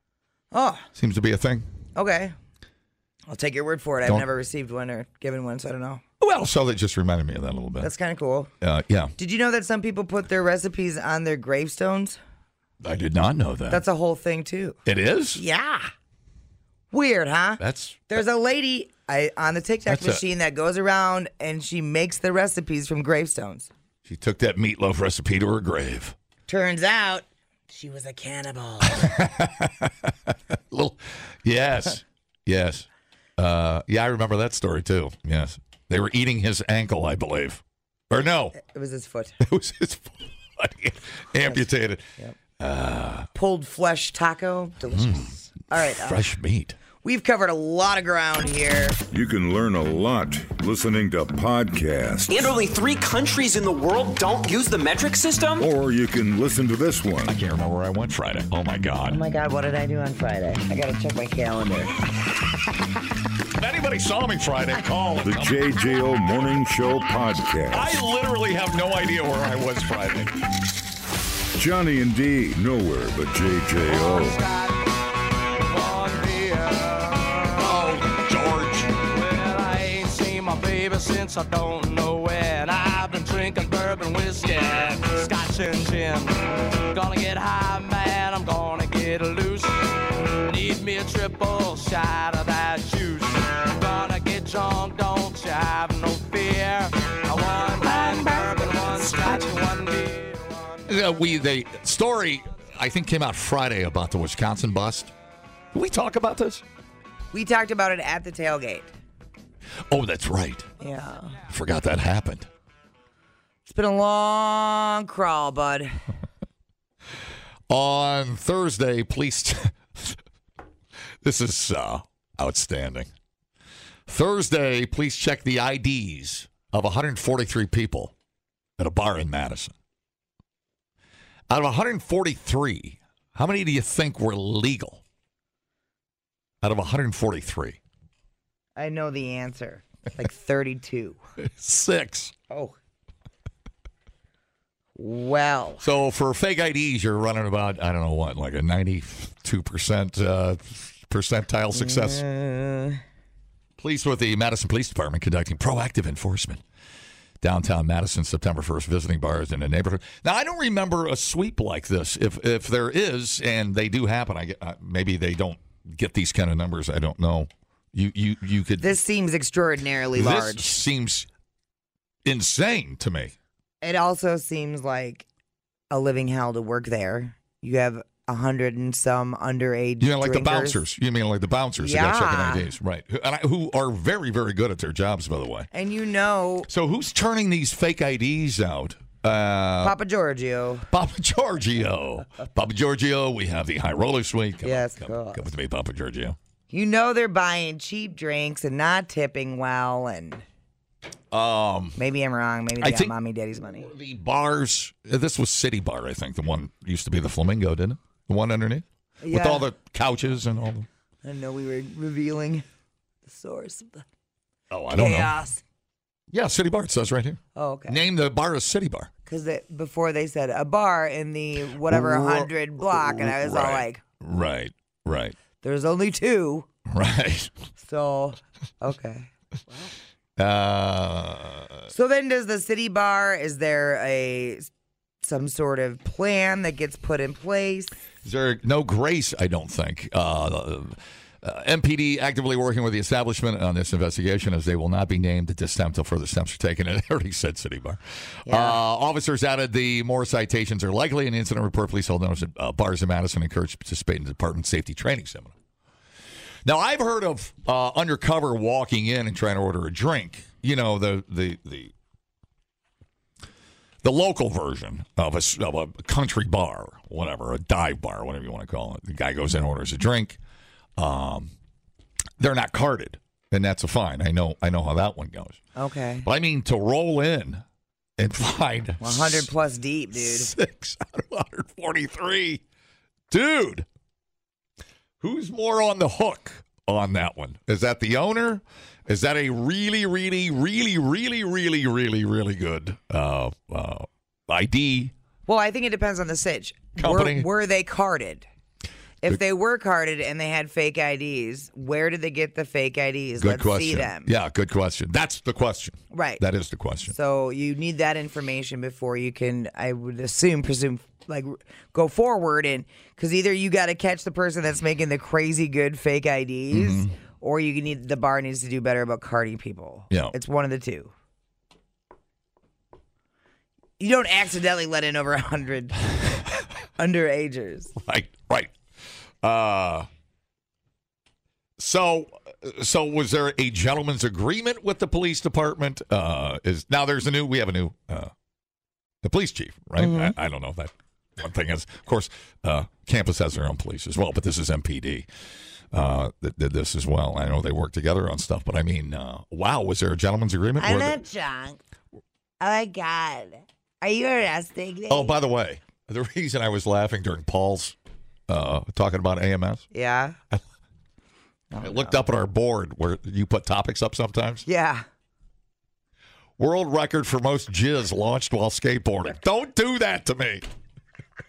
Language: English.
Oh, Seems to be a thing. okay. I'll take your word for it. I've Don't- never received one or given one, so I don't know. Well, so that just reminded me of that a little bit. That's kind of cool. Uh, yeah, Did you know that some people put their recipes on their gravestones? I did not know that. That's a whole thing too. it is. Yeah. Weird, huh? That's There's a lady I, on the Tic Tac That's a- machine that goes around and she makes the recipes from gravestones. she took that meatloaf recipe to her grave. Turns out she was a cannibal. little yes yes uh yeah i remember that story too yes they were eating his ankle i believe or no it was his foot. it was his foot. amputated Pulled flesh taco. Delicious. Hmm. All right. uh, fresh meat we've covered a lot of ground here. You can learn a lot listening to podcasts, And only three countries in the world don't use the metric system? or you can listen to this one. i can't remember where i went friday oh my Oh god my God, what did I do on Friday? I got to check my calendar. if anybody saw me friday call and The tell me. JJO Morning Show Podcast. i literally have no idea where i was friday Johnny and D, nowhere but JJO. oh george Well, I ain't seen my baby since I don't know when. I've been drinking bourbon whiskey, scotch and gin. Gonna get high, man, I'm gonna get loose. Need me a triple shot of that juice. Gonna get drunk, don't you have no fear. I want one bourbon, one scotch, and one beer. Uh, we the story i think came out friday about the wisconsin bust did we talk about this We talked about it at the tailgate. oh that's right Yeah. forgot that happened It's been a long crawl, bud. on Thursday, police. this is uh, outstanding. Thursday, police checked the IDs of 143 people at a bar in Madison. Out of 143, how many do you think were legal? Out of 143, I know the answer. Like 32. six. Oh. Well, So for fake IDs, you're running about I don't know what, like a 92 percent uh, percentile success. Police with the Madison Police Department conducting proactive enforcement. Downtown Madison, September 1st, visiting bars in the neighborhood. Now, I don't remember a sweep like this. If if there is, and they do happen, I get, uh, maybe they don't get these kind of numbers. I don't know. You you you could. this seems extraordinarily this large. seems insane to me. It also seems like a living hell to work there. You have a hundred and some underage. You mean like the drinkers. bouncers? You mean like the bouncers that got Yeah. checking IDs, right? Who- And I, who are very, very good at their jobs, by the way. And you know, So who's turning these fake IDs out? Uh, Papa Giorgio. Papa Giorgio. Papa Giorgio. We have the high roller suite. Come Yes, on, of come, course. come with me, Papa Giorgio. You know they're buying cheap drinks and not tipping well. And Um, maybe I'm wrong. Maybe I they got think- mommy daddy's money. the bars. uh, This was City Bar, I think. The one used to be the Flamingo, didn't it? The one underneath with Yeah. all the couches and all the. I know we were revealing the source of the Oh, I don't know. chaos. Yeah, City Bar. It says right here. Oh, okay. Name the bar is City Bar. Because before they said a bar in the whatever Ru- 100 block, and I was all right. like, Right. Right. there's only two. Right. So, okay. Uh, So then, does the city bar? Is there a some sort of plan that gets put in place? Is there no grace? I don't think. Uh, uh, MPD actively working with the establishment on this investigation as they will not be named at this time until further steps are taken. And I already said City Bar. Uh, officers added the more citations are likely. An incident report police hold notice that uh, bars in Madison encouraged to participate in the department safety training seminar. Now I've heard of uh, undercover walking in and trying to order a drink. You know the the the the local version of a, s- of a country bar, whatever, a dive bar, whatever you want to call it. The guy goes in, orders a drink. Um, they're not carded. and that's a fine. I know I know how that one goes. Okay. But I mean to roll in and find 100 plus deep, dude. six out of 143. Dude, who's more on the hook on that one? Is that the owner? Is that a really, really, really, really, really, really, really good uh, uh, ID? Well, I think it depends on the sitch. Company. Were, were they carded? If they were carded and they had fake IDs, where did they get the fake IDs? Good Let's question. see them. Yeah, good question. That's the question. Right. That is the question. So you need that information before you can, I would assume, presume, like go forward and because either you got to catch the person that's making the crazy good fake IDs, Mm-hmm. or you need the bar needs to do better about carding people. Yeah. it's one of the two. You don't accidentally let in over a hundred underagers. right, right. Uh, so, so was there a gentleman's agreement with the police department? Uh, is now there's a new we have a new uh, the police chief, right? I, I don't know if that one thing is. Of course, uh, campus has their own police as well, but this is MPD. Uh, that did this as well. I know they work together on stuff, but I mean, uh, wow, was there a gentleman's agreement? Were there- drunk. Oh my god, are you arresting me? oh, by the way, the reason I was laughing during Paul's uh, talking about AMS, yeah, I looked up at our board where you put topics up sometimes. yeah. World record for most jizz launched while skateboarding. Don't do that to me.